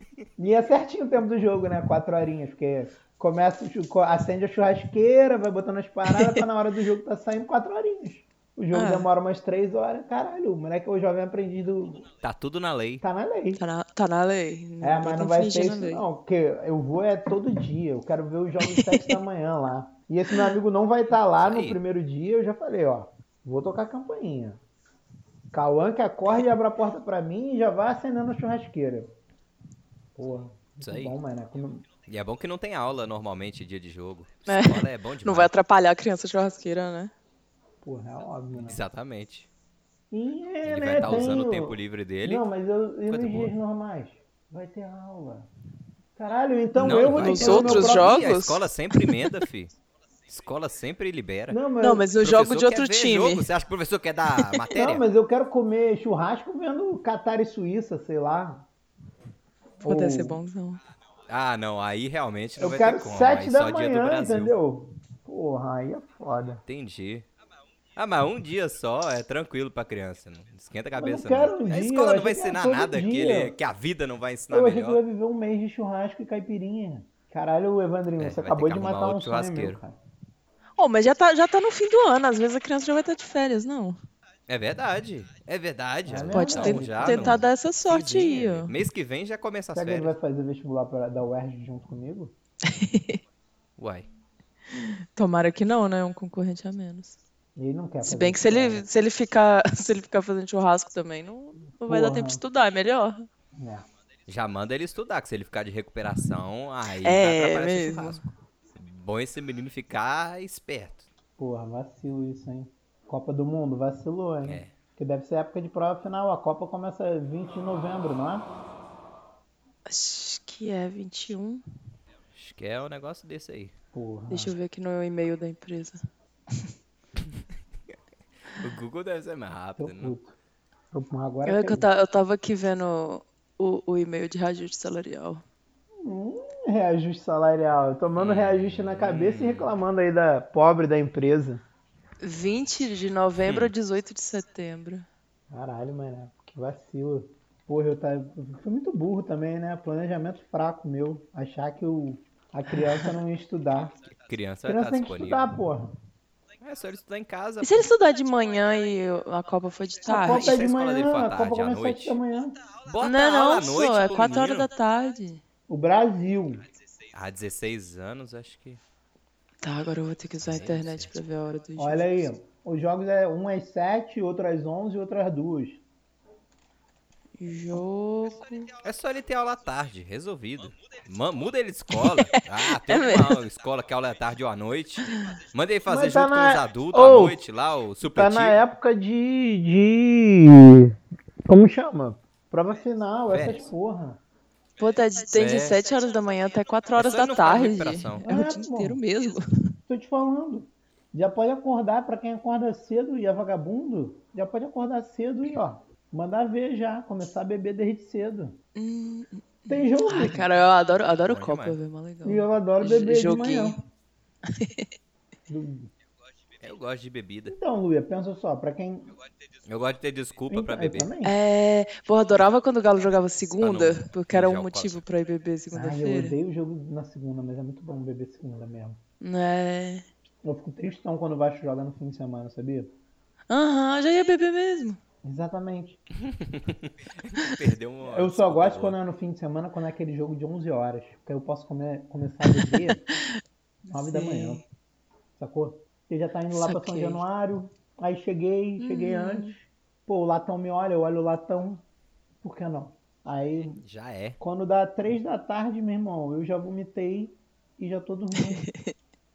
E é certinho o tempo do jogo, né? Quatro horinhas, porque começa, o chu- co- acende a churrasqueira, vai botando as paradas, tá na hora do jogo, tá saindo quatro horinhas. O jogo Ah. demora umas três horas, caralho, o moleque é o jovem aprendiz do. Tá tudo na lei. Tá na lei. Tá na, tá na lei. É, mas não vai ser fingir na isso lei. não, porque eu vou é todo dia, eu quero ver os jogos às sete da manhã lá. E esse meu amigo não vai estar lá no Aí. primeiro dia, eu já falei, ó, vou tocar a campainha. Cauã que acorde e abra a porta pra mim e já vai acendendo a churrasqueira. Porra, Isso muito aí. bom, mano. Como- E é bom que não tem aula normalmente dia de jogo. É. Escola é bom demais. Não vai atrapalhar a criança churrasqueira, né? Porra, é óbvio, né? Exatamente. E é, Ele né, vai estar tem usando o tempo livre dele. Não, mas eu, e Coisa nos boa. dias normais? Vai ter aula. Caralho, então Não, eu vou vai. ter Nos que fazer outros meu próprio... jogos? Ih, a escola sempre emenda, fi. Escola sempre libera. Não, mas, Não, mas eu jogo Professor de outro quer ver time. jogo? Você acha que o professor quer dar matéria? não, mas eu quero comer churrasco vendo Catar e Suíça, sei lá. Pô, Ou- deve ser bonzão. Ah, não, aí realmente não Eu vai quero ter como. sete aí da só dia do manhã, Brasil. entendeu? Porra, aí é foda. Entendi. Ah, mas um dia só é tranquilo pra criança. Não esquenta a cabeça, Mas eu quero não. um a dia, escola eu não vai achei que era ensinar todo nada que, dia. ele- que a vida não vai ensinar eu achei que eu melhor. ia viver um mês de churrasco e caipirinha. Caralho, Evandrinho, É, você vai ter acabou que de arrumar matar um outro sonho meu, churrasqueiro. Tá cara. Oh, mas já tá, já tá no fim do ano, às vezes a criança já vai estar de férias, não. É verdade. É verdade. É já. Pode Não, ten- já tentar não- dar essa sorte aí, Sim, ó. Mês que vem já começa as Será que ele férias. vai fazer vestibular pra, da UERJ junto comigo? Uai. Tomara que não, né? Um concorrente a menos. Ele não quer Se fazer bem que se ele, escola, se ele ficar, se ele ficar fazendo churrasco também, não, não vai dar Porra. tempo de estudar, é melhor. né? Já manda ele estudar, que se ele ficar de recuperação, aí É, já atrapalha esse mesmo. churrasco. Bom esse menino ficar esperto. Porra, vacilo isso, hein? Copa do Mundo, vacilou, hein? É. Porque deve ser a época de prova final. A Copa começa 20 de novembro, não é? Acho que é 21. Acho que é um negócio desse aí. Porra. Deixa eu ver aqui no e-mail da empresa. O Google deve ser mais Tô rápido, né? puto. Tô com agora. É que que eu, ta- eu tava aqui vendo o, o e-mail de reajuste salarial. Reajuste salarial. Hum. Tomando reajuste na cabeça e reclamando aí da pobre da empresa. 20 de novembro a 18 de setembro. Caralho, mano. Que vacilo. Porra, eu, tá... eu fui muito burro também, né? Planejamento fraco meu. Achar que o... a criança não ia estudar. Criança vai criança estar tem que tá disponível. estudar, porra. É só ele estudar em casa. E se ele estudar de manhã e a Copa foi de A tarde? Copa é isso de a escola dele manhã, foi à a Copa tarde, à começa às noite. 7 da manhã. Bota não, tá aula não, à noite só, é pro 4 horas menino. da tarde. O Brasil. Há 16 anos, acho que. Tá, agora eu vou ter que usar a internet pra ver a hora do jogo. Olha aí. Os jogos é um às 7, outro às 11 e outro às 2. Jogo. É só ele ter aula à tarde, resolvido. Ma- muda ele de escola. Ah, tem É uma escola que aula é à tarde ou à noite. Manda ele fazer Mas tá junto na- com os adultos à Ô, noite lá, o Tá supletivo. na época de, de. Como chama? Prova final, Velho. essas porra. Pô, tá de, tem de É. 7 horas da manhã até 4 É horas só da ele não ficar em tarde. recuperação. É o É, dia pô. inteiro mesmo. Tô te falando. Já pode acordar, pra quem acorda cedo e é vagabundo, já pode acordar cedo e ó, mandar ver já, começar a beber desde cedo. Hum, Tem jogo. ai, cara, eu adoro, adoro Bom Copa, demais. velho, mó legal. E eu adoro beber Joguinho. de manhã. Do- Eu gosto de bebida. Então, Luia, pensa só, pra quem. Eu gosto de ter desculpa Então, pra eu beber. também. É, pô, eu adorava quando o Galo jogava segunda, Pra Ah, não- porque era já um o quase. motivo pra ir beber Ai, Ah, eu segunda-feira. odeio o jogo na segunda, mas é muito bom beber segunda mesmo. Né? Eu fico tristão quando o Vasco joga no fim de semana, sabia? Aham, já ia beber mesmo. Exatamente. Perdeu uma Eu só desculpa gosto boa. quando é no fim de semana, quando é aquele jogo de 11 horas. Porque aí eu posso come- começar a beber 9 da Sim. manhã. Sacou? Você já tá indo lá pra São Saquei. Januário. Aí cheguei, cheguei Uhum. antes. Pô, o latão me olha, eu olho o latão. Por que não? Aí, Já é. quando dá 3 da tarde, meu irmão, eu já vomitei e já tô dormindo.